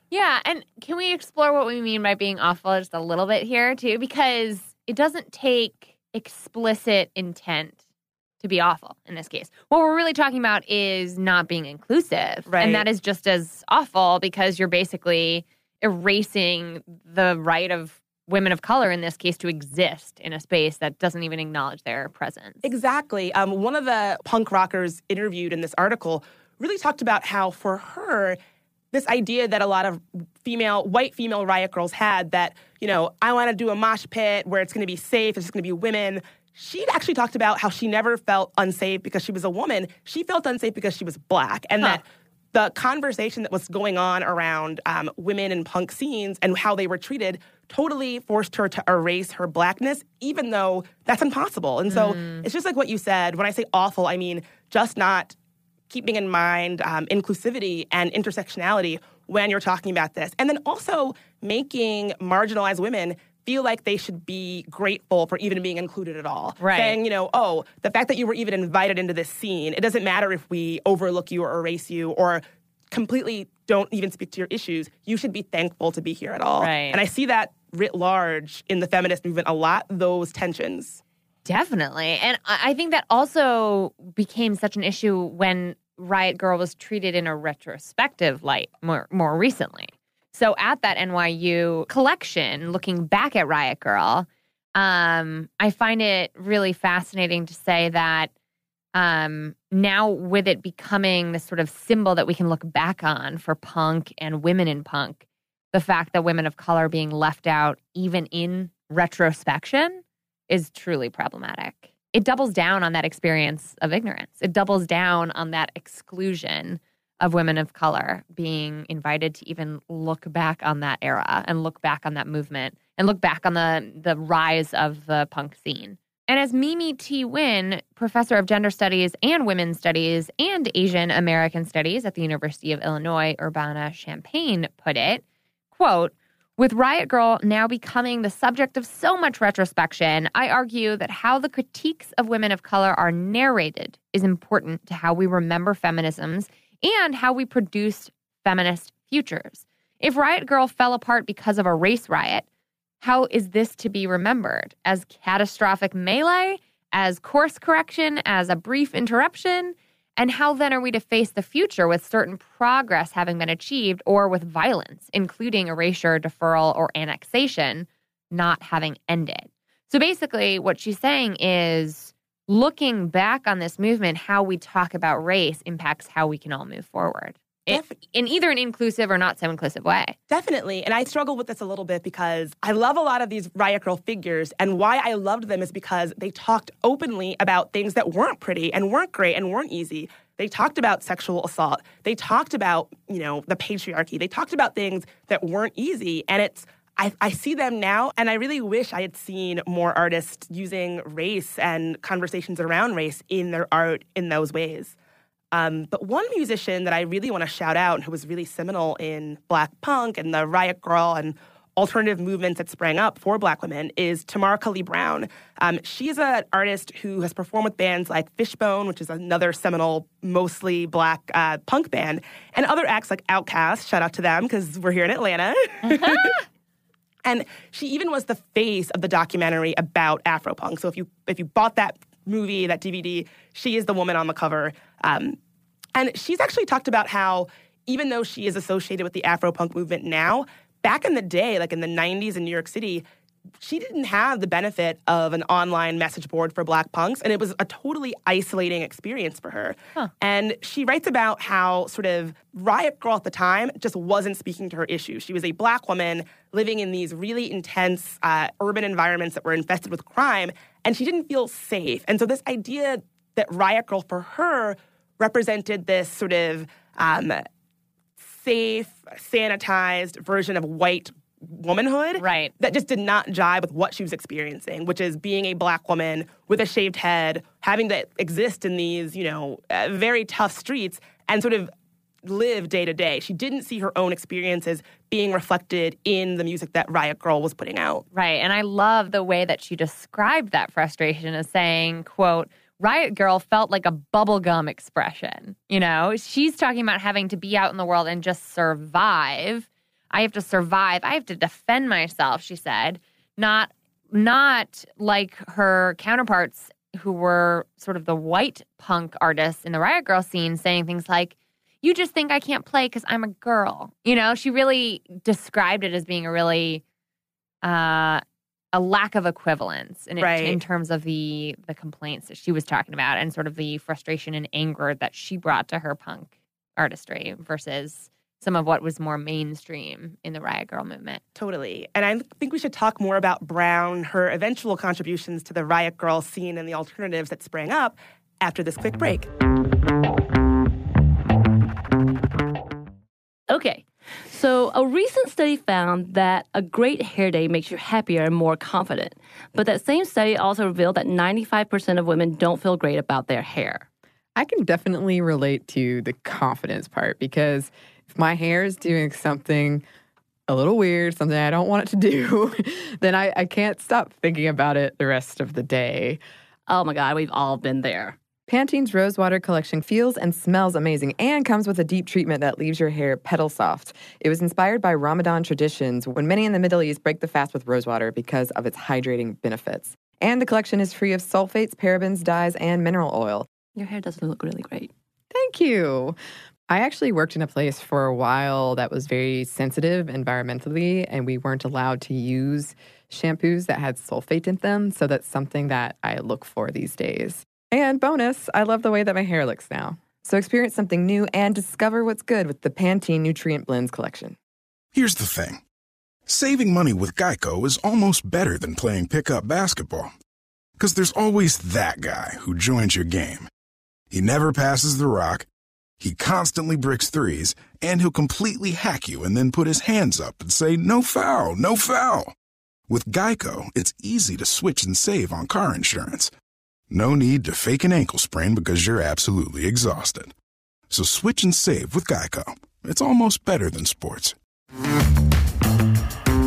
Yeah, and can we explore what we mean by being awful just a little bit here too? Because it doesn't take explicit intent to be awful in this case. What we're really talking about is not being inclusive. Right. And that is just as awful because you're basically erasing the right of women of color in this case to exist in a space that doesn't even acknowledge their presence. Exactly. Um, one of the punk rockers interviewed in this article really talked about how, for her, this idea that a lot of female, white female riot girls had that, you know, I want to do a mosh pit where it's going to be safe, it's just going to be women. She actually talked about how she never felt unsafe because she was a woman. She felt unsafe because she was black. And that the conversation that was going on around um, women in punk scenes and how they were treated totally forced her to erase her blackness, even though that's impossible. And so it's just like what you said. When I say awful, I mean just not keeping in mind um, inclusivity and intersectionality when you're talking about this. And then also making marginalized women feel like they should be grateful for even being included at all. Right. Saying, you know, oh, the fact that you were even invited into this scene, it doesn't matter if we overlook you or erase you or completely don't even speak to your issues. You should be thankful to be here at all. Right. And I see that writ large in the feminist movement a lot, those tensions. Definitely. And I I think that also became such an issue when Riot Girl was treated in a retrospective light more more recently. So at that NYU collection, looking back at Riot Girl, um, I find it really fascinating to say that um, now with it becoming this sort of symbol that we can look back on for punk and women in punk, the fact that women of color being left out even in retrospection is truly problematic. It doubles down on that experience of ignorance. It doubles down on that exclusion of women of color being invited to even look back on that era and look back on that movement and look back on the the rise of the punk scene. And as Mimi Thi Nguyen, professor of gender studies and women's studies and Asian American studies at the University of Illinois Urbana-Champaign put it, quote, with Riot Girl now becoming the subject of so much retrospection, I argue that how the critiques of women of color are narrated is important to how we remember feminisms and how we produce feminist futures. If Riot Girl fell apart because of a race riot, how is this to be remembered? As catastrophic melee? As course correction? As a brief interruption? And how then are we to face the future with certain progress having been achieved or with violence, including erasure, deferral, or annexation, not having ended? So basically, what she's saying is looking back on this movement, how we talk about race impacts how we can all move forward. It- in either an inclusive or not so inclusive way. Definitely. And I struggle with this a little bit because I love a lot of these Riot Girl figures. And why I loved them is because they talked openly about things that weren't pretty and weren't great and weren't easy. They talked about sexual assault. They talked about, you know, the patriarchy. They talked about things that weren't easy. And it's, I, I see them now, and I really wish I had seen more artists using race and conversations around race in their art in those ways. Um, but one musician that I really want to shout out and who was really seminal in Black punk and the Riot Girl and alternative movements that sprang up for Black women is Tamar-kali Brown. Um, she is an artist who has performed with bands like Fishbone, which is another seminal, mostly Black uh, punk band, and other acts like Outkast. Shout out to them because we're here in Atlanta. and she even was the face of the documentary about Afropunk. So if you if you bought that movie, that DVD, she is the woman on the cover. Um, and she's actually talked about how even though she is associated with the Afropunk movement now, back in the day, like in the 90s in New York City, she didn't have the benefit of an online message board for black punks and it was a totally isolating experience for her. And she writes about how sort of riot girl at the time just wasn't speaking to her issues. She was a black woman living in these really intense uh, urban environments that were infested with crime and she didn't feel safe. And so this idea that riot girl for her represented this sort of um, safe sanitized version of white womanhood right that just did not jive with what she was experiencing which is being a black woman with a shaved head having to exist in these you know uh, very tough streets and sort of live day to day she didn't see her own experiences being reflected in the music that riot girl was putting out Right. And I love the way that she described that frustration as saying, quote, Riot Girl felt like a bubblegum expression. You know, she's talking about having to be out in the world and just survive. I have to survive. I have to defend myself, she said. Not not like her counterparts who were sort of the white punk artists in the Riot Girl scene saying things like, you just think I can't play because I'm a girl. You know, she really described it as being a really uh, a lack of equivalence in, it- Right. in terms of the the complaints that she was talking about and sort of the frustration and anger that she brought to her punk artistry versus some of what was more mainstream in the Riot Girl movement. Totally. And I think we should talk more about Brown, her eventual contributions to the Riot Girl scene and the alternatives that sprang up after this quick break. Okay. So, a recent study found that a great hair day makes you happier and more confident. But that same study also revealed that 95% of women don't feel great about their hair. I can definitely relate to the confidence part because if my hair is doing something a little weird, something I don't want it to do, then I, I can't stop thinking about it the rest of the day. Oh my God, we've all been there. Pantene's Rosewater collection feels and smells amazing and comes with a deep treatment that leaves your hair petal soft. It was inspired by Ramadan traditions when many in the Middle East break the fast with rosewater because of its hydrating benefits. And the collection is free of sulfates, parabens, dyes, and mineral oil. Your hair does look really great. Thank you. I actually worked in a place for a while that was very sensitive environmentally, and we weren't allowed to use shampoos that had sulfate in them. So that's something that I look for these days. And bonus, I love the way that my hair looks now. So experience something new and discover what's good with the Pantene Nutrient Blends collection. Here's the thing saving money with Geico is almost better than playing pickup basketball. Because there's always that guy who joins your game. He never passes the rock, he constantly bricks threes, and he'll completely hack you and then put his hands up and say, No foul, no foul. With Geico, it's easy to switch and save on car insurance. No need to fake an ankle sprain because you're absolutely exhausted. So switch and save with Geico. It's almost better than sports.